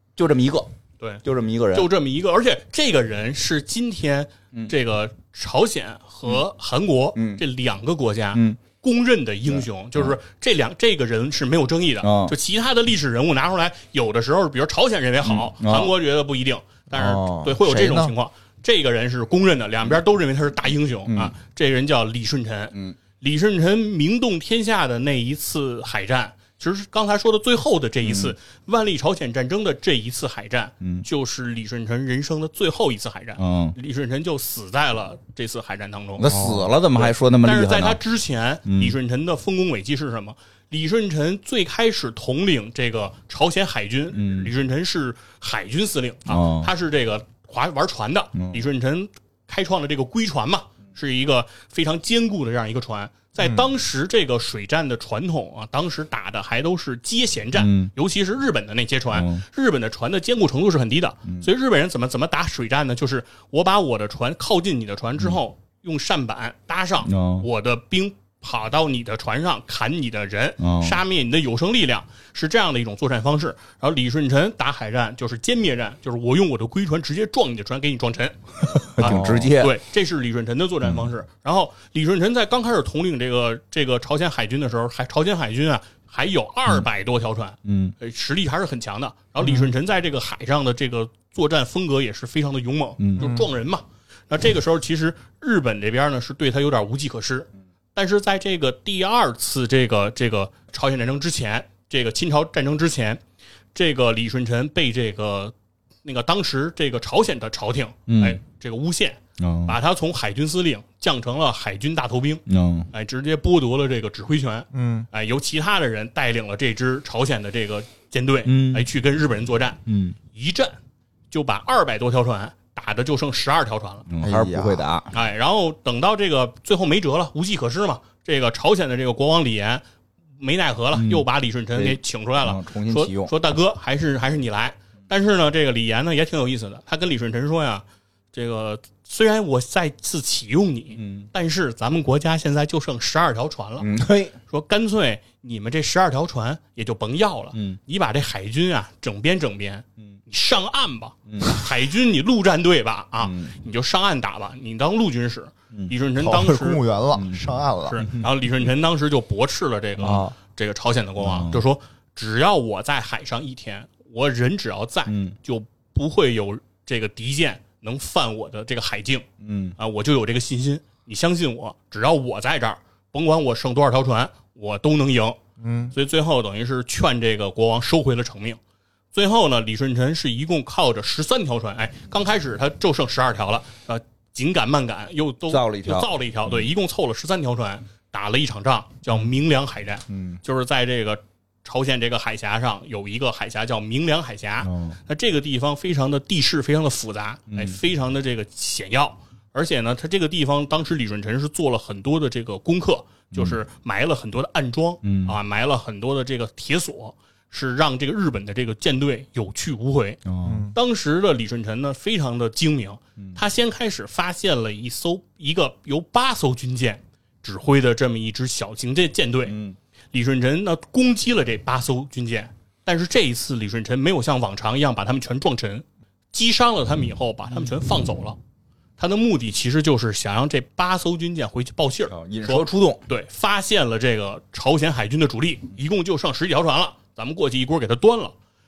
就这么一个，对，就这么一个人，就这么一个，而且这个人是今天这个朝鲜和韩国嗯这两个国家嗯公认的英雄，就是这两这个人是没有争议的哦。就其他的历史人物拿出来，有的时候比如朝鲜认为好，嗯哦韩国觉得不一定，但哦是对会有这谁种呢情况。这个人是公认的，两边都认为他是大英雄啊。这个人叫李舜臣，嗯李舜臣名动天下的那一次海战，其实刚才说的最后的这一次、万历朝鲜战争的这一次海战，嗯就是李舜臣人生的最后一次海战。嗯，李舜臣就死在了这次海战当中那。死了怎么还说那么但厉是害在他呢？之前，嗯李舜臣的丰功伟绩是什么？李舜臣最开始统领这个朝鲜海军，嗯李舜臣是海军司令啊，哦他是这个划玩船的。嗯李舜臣开创了这个龟船嘛，是一个非常坚固的这样一嗯个船。在当时这个水战的传统啊，当时打的还都是接舷战，嗯尤其是日本的那些船，嗯日本的船的坚固程度是很低的，所以日本人怎么怎么打水战呢？就是我把我的船靠近你的船之嗯后，用扇板搭上哦我的兵。跑到你的船上砍你的人，哦杀灭你的有生力量，是这样的一种作战方式。然后李舜臣打海战就是歼灭战，就是我用我的龟船直接撞你的船，给你撞沉。挺直接，啊嗯哦对，这是李舜臣的作战方式。然后李舜臣在刚开始统领这个这个朝鲜海军的时候，还朝鲜海军啊还有二百多条船，嗯呃，实力还是很强的。然后李舜臣在这个海上的这个作战风格也是非常的勇猛，嗯就撞人嘛。那这个时候，其实日本这边呢是对他有点无计可施。嗯但是在这个第二次这个这个朝鲜战争之前，这个侵朝战争之前，这个李舜臣被这个那个当时这个朝鲜的朝廷，嗯哎，这个诬陷，嗯把他从海军司令降成了海军大头兵，嗯哎，直接剥夺了这个指挥权。嗯，哎，由其他的人带领了这支朝鲜的这个舰队，嗯哎，去跟日本人作战，嗯，一战就把二百多条船打的就剩十二条船了，嗯哎呀还是不会打，哎，然后等到这个最后没辙了，无计可施嘛，这个朝鲜的这个国王李岩没奈何了，又把李舜臣给请出来了嗯，重新启哎说用说大哥，还是还是你来。但是呢，这个李岩呢也挺有意思的，他跟李舜臣说呀，这个虽然我再次启用你，嗯但是咱们国家现在就剩十二条船了，嗯，嘿，说干脆你们这十二条船也就甭要了，嗯你把这海军啊整编整编，嗯你上岸吧，海军你陆战队吧啊，嗯你就上岸打吧，你当陆军使。嗯李舜臣跑当回时公务员了，上岸了。是，然后李舜臣当时就驳斥了这个、啊这个朝鲜的国王，嗯就说只要我在海上一天，我人只要在，嗯就不会有这个敌舰能犯我的这个海境嗯啊，我就有这个信心。你相信我，只要我在这儿，甭管我剩多少条船，我都能赢。嗯，所以最后等于是劝这个国王收回了成命。最后呢，李舜臣是一共靠着十三条船，哎，刚开始他就剩十二条了，呃，紧赶慢赶又都造了一条嗯又造了一条，对，一共凑了十三条船，打了一场仗，叫明梁海战，嗯就是在这个朝鲜这个海峡上有一个海峡叫明梁海峡，哦那这个地方非常的地势非常的复杂，哎，非常的这个险要，而且呢，它这个地方当时李舜臣是做了很多的这个功课，就是埋了很多的暗桩，嗯啊，埋了很多的这个铁索，是让这个日本的这个舰队有去无回。哦当时的李舜臣呢，非常的精明，嗯他先开始发现了一艘一个由八艘军舰指挥的这么一支小型这舰队，嗯李舜臣呢攻击了这八艘军舰，但是这一次李舜臣没有像往常一样把他们全撞沉，击伤了他们以后把他们全放走嗯了。他的目的其实就是想让这八艘军舰回去报信儿，哦，引蛇出洞，对，发现了这个朝鲜海军的主力，一共就剩十几条船了，咱们过去一锅给他端了。